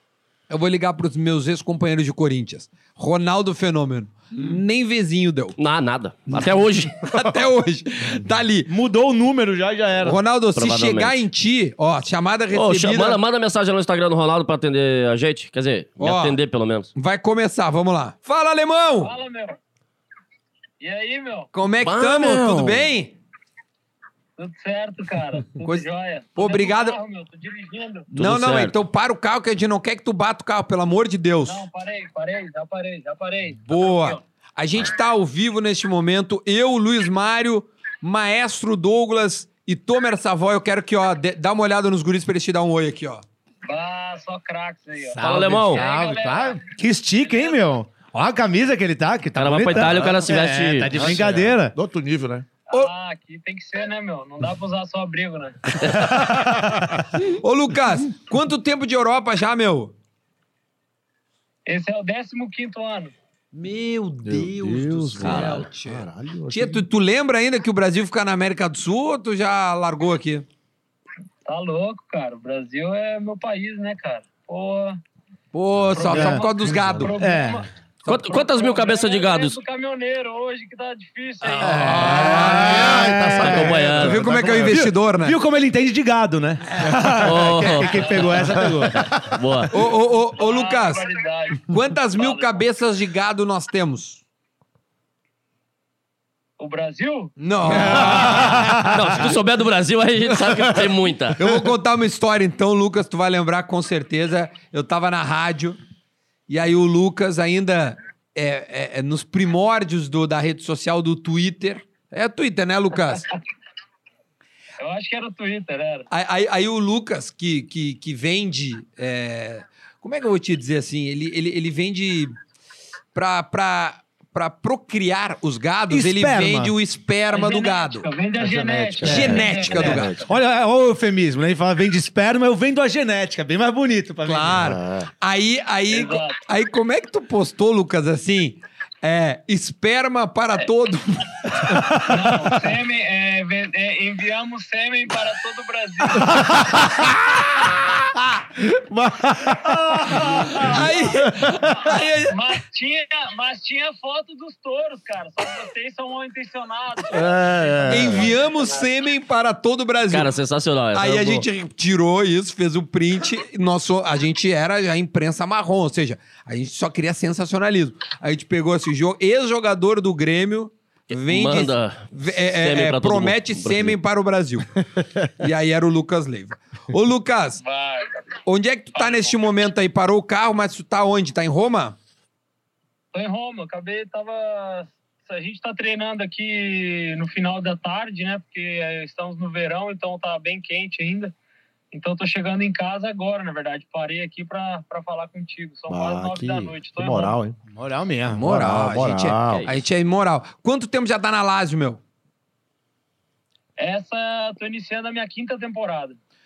eu vou ligar pros meus ex-companheiros de Corinthians. Ronaldo Fenômeno. Nem vizinho deu. Não, nada. Até hoje. Até hoje. Tá ali. Mudou o número já, já era. Ronaldo, se Provavelmente. chegar em ti, ó, chamada Ô, recebida. chama- manda, manda mensagem lá no Instagram do Ronaldo pra atender a gente. Quer dizer, me Ó. atender pelo menos. Vai começar, vamos lá. Fala, alemão! Fala, meu. E aí, meu? Como é que Bah, estamos? meu. Tudo bem? Tudo certo, cara? Tudo Coisa- jóia. Pô, Tô dentro do obrigado. Carro, meu. Tô dirigindo. Tudo não, não, certo. então para o carro que a gente não quer que tu bata o carro, pelo amor de Deus. Não, parei, parei, já parei, já parei. Tá Boa. tranquilo. A gente tá ao vivo neste momento. Eu, Luiz Mário, Maestro Douglas e Tomer Savoy. Eu quero que, ó, dê- dá uma olhada nos guris pra eles te dar um oi aqui, ó. Ah, galera, só craques aí, ó. Salve, alemão. Salve, E tá? aí, galera? Que estica, hein, meu? Ó a camisa que ele tá, que tá O cara vai pra bonitão. Itália, o cara se É, veste- tá de Nossa, brincadeira. é, Do outro nível, né? Ah, aqui tem que ser, né, meu? Não dá pra usar só abrigo, né? Ô, Lucas, quanto tempo de Europa já, meu? Esse é o 15 ano. Meu Deus, do céu, caralho. tchê. Caralho. Tchê, tu, tu lembra ainda que o Brasil fica na América do Sul ou tu já largou aqui? Tá louco, cara. O Brasil é meu país, né, cara? Pô. Pô, só, só É. por causa dos gado. É. Quant- quantas mil cabeças de gados? O caminhoneiro hoje que tá difícil. hein? Ah, Ah, tá sabendo. acompanhando. Tu viu como é que é o investidor, né? Viu como ele entende de gado, né? Oh. Quem- Quem pegou essa, pegou. Boa. Ô, ô, ô, ô, Lucas, Barbaridade. quantas mil cabeças de gado nós temos? O Brasil? Não. Não, se tu souber do Brasil, aí a gente sabe que tem muita. Eu vou contar uma história então, Lucas, tu vai lembrar com certeza. Eu tava na rádio e aí o Lucas ainda é, é, é nos primórdios do- da rede social do Twitter. É Twitter, né, Lucas? Eu acho que era o Twitter, era. Aí, aí- aí o Lucas, que, que, que vende. é, como é que eu vou te dizer assim? Ele, ele, ele vende. Pra, pra, pra procriar os gados, Esperma. ele vende o esperma A do É genética, né? gado. Vende a, genética. Genética do gado. Olha, olha o eufemismo, né? Ele fala, vem de esperma, eu vendo a genética. Bem mais bonito pra vender. Claro. Aí, aí, Exato. aí, como é que tu postou, Lucas, assim? É, esperma para É. todo. Não, sêmen, é, ven- é, enviamos sêmen para todo o Brasil. aí, aí, Mas tinha, mas tinha foto dos touros, cara. Só que vocês são mal intencionados. É. enviamos sêmen para todo o Brasil. Cara, sensacional. Essa aí é a boa. gente tirou isso, fez o print. e Nosso, a gente era já imprensa marrom, ou seja, a gente só queria sensacionalismo. A gente pegou esse jogo, ex-jogador do Grêmio. Vende, Manda ve- é, é, sêmen é, pra todo promete mundo, sêmen para o Brasil. e aí era o Lucas Leiva. Ô, Lucas, Vai, cara. Onde é que tu tá neste momento aí? Parou o carro, mas tu tá onde? Tá em Roma? Tô em Roma, acabei, tava. A gente tá treinando aqui no final da tarde, né? Porque eh, estamos no verão, então tá bem quente ainda. Então tô chegando em casa agora, na verdade. Parei aqui pra, pra falar contigo. São quase Ah, nove que, da tá, noite. Tô que em Roma. moral, hein? Moral mesmo. Moral, Moral, a gente é- moral. A gente é imoral. Quanto tempo já tá na Lazio, meu? Essa, tô iniciando a minha quinta temporada.